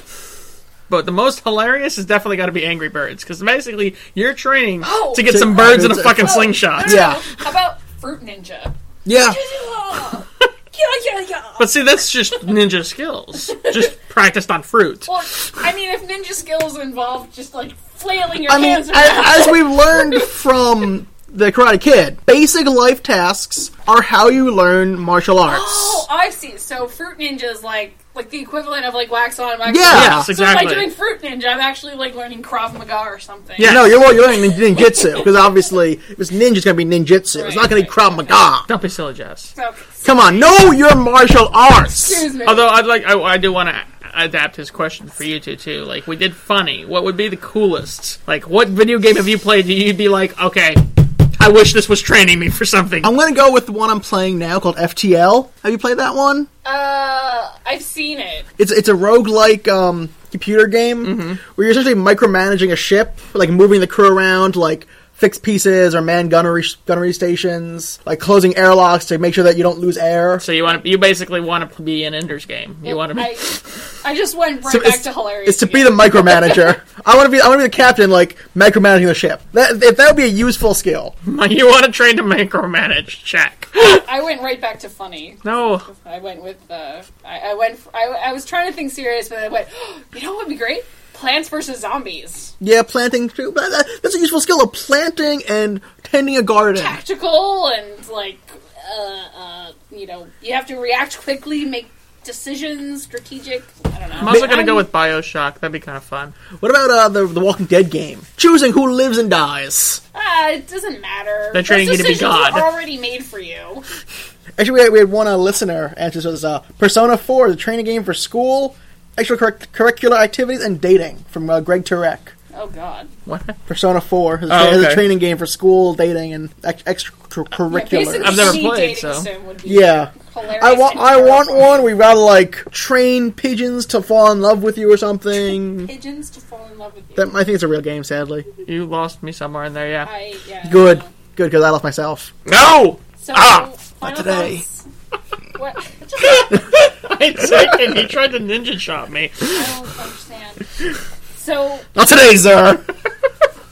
But the most hilarious has definitely got to be Angry Birds because basically you're training Oh! to get To- some birds in a to- fucking Oh, slingshot. No, no, no. Yeah. How about Fruit Ninja? Yeah. yeah, yeah, yeah. But see, that's just ninja skills, just practiced on fruit. Well, I mean, if ninja skills involve just like flailing your I mean, hands around, as, as we've learned from the Karate Kid, basic life tasks are how you learn martial arts. oh, I see. So fruit ninja is like like the equivalent of like wax on, wax Yeah. off. Yes, So by exactly. doing fruit ninja, I'm actually like learning Krav Maga or something. Yeah. No, you're well, you're learning ninjutsu because obviously if it's ninja's gonna be ninjutsu. it's not gonna be Krav Maga. Don't be silly, Jess. Okay. Come on, know your martial arts. Excuse me. Although I'd like, I, I do want to adapt his question for you two too. Like we did funny. What would be the coolest? Like what video game have you played? that You'd be like, okay, I wish this was training me for something. I'm gonna go with the one I'm playing now called FTL. Have you played that one? uh, I've seen it. It's it's a roguelike um, computer game Mm-hmm. where you're essentially micromanaging a ship, like moving the crew around, like fixed pieces or man gunnery gunnery stations, like closing airlocks to make sure that you don't lose air. So you want to, you basically want to be an Ender's game. You want to be. I, I just went right So back it's- to hilarious. It's to be again. the micromanager. I want to be I want to be the captain, like micromanaging the ship. That if that would be a useful skill. You want to train to micromanage. Check. I went right back to funny. No. I went with uh, I, I went. f I I I was trying to think serious, but I went. you know what would be great? Plants versus zombies. Yeah, planting too. But that, that's a useful skill of planting and tending a garden. Tactical and like, uh, uh, you know, you have to react quickly, make decisions, strategic. I don't know. I'm also gonna go with Bioshock. That'd be kind of fun. What about uh, the the Walking Dead game? Choosing who lives and dies. Ah, it doesn't matter. They're training you to be decisions were God. already made for you. Actually, we had, we had one uh, listener answer this was uh, Persona Four, the training game for school, extracurricular activities, and dating from uh, Greg Turek. Oh God. What? Persona Four is, Oh, is okay. a training game for school, dating, and ex- extracurricular. Basically, I've never any played, dating so- sim would be yeah. hilarious. I want and I want terrifying. one. We gotta like train pigeons to fall in love with you or something. pigeons to fall in love with you. That I think it's a real game, sadly. You lost me somewhere in there, yeah. I, yeah, I Good, don't know. good because I left myself. No. So, Ah! final today. thoughts? What? Just, I It's like he tried to ninja shot me. don't understand. So, Not today, sir.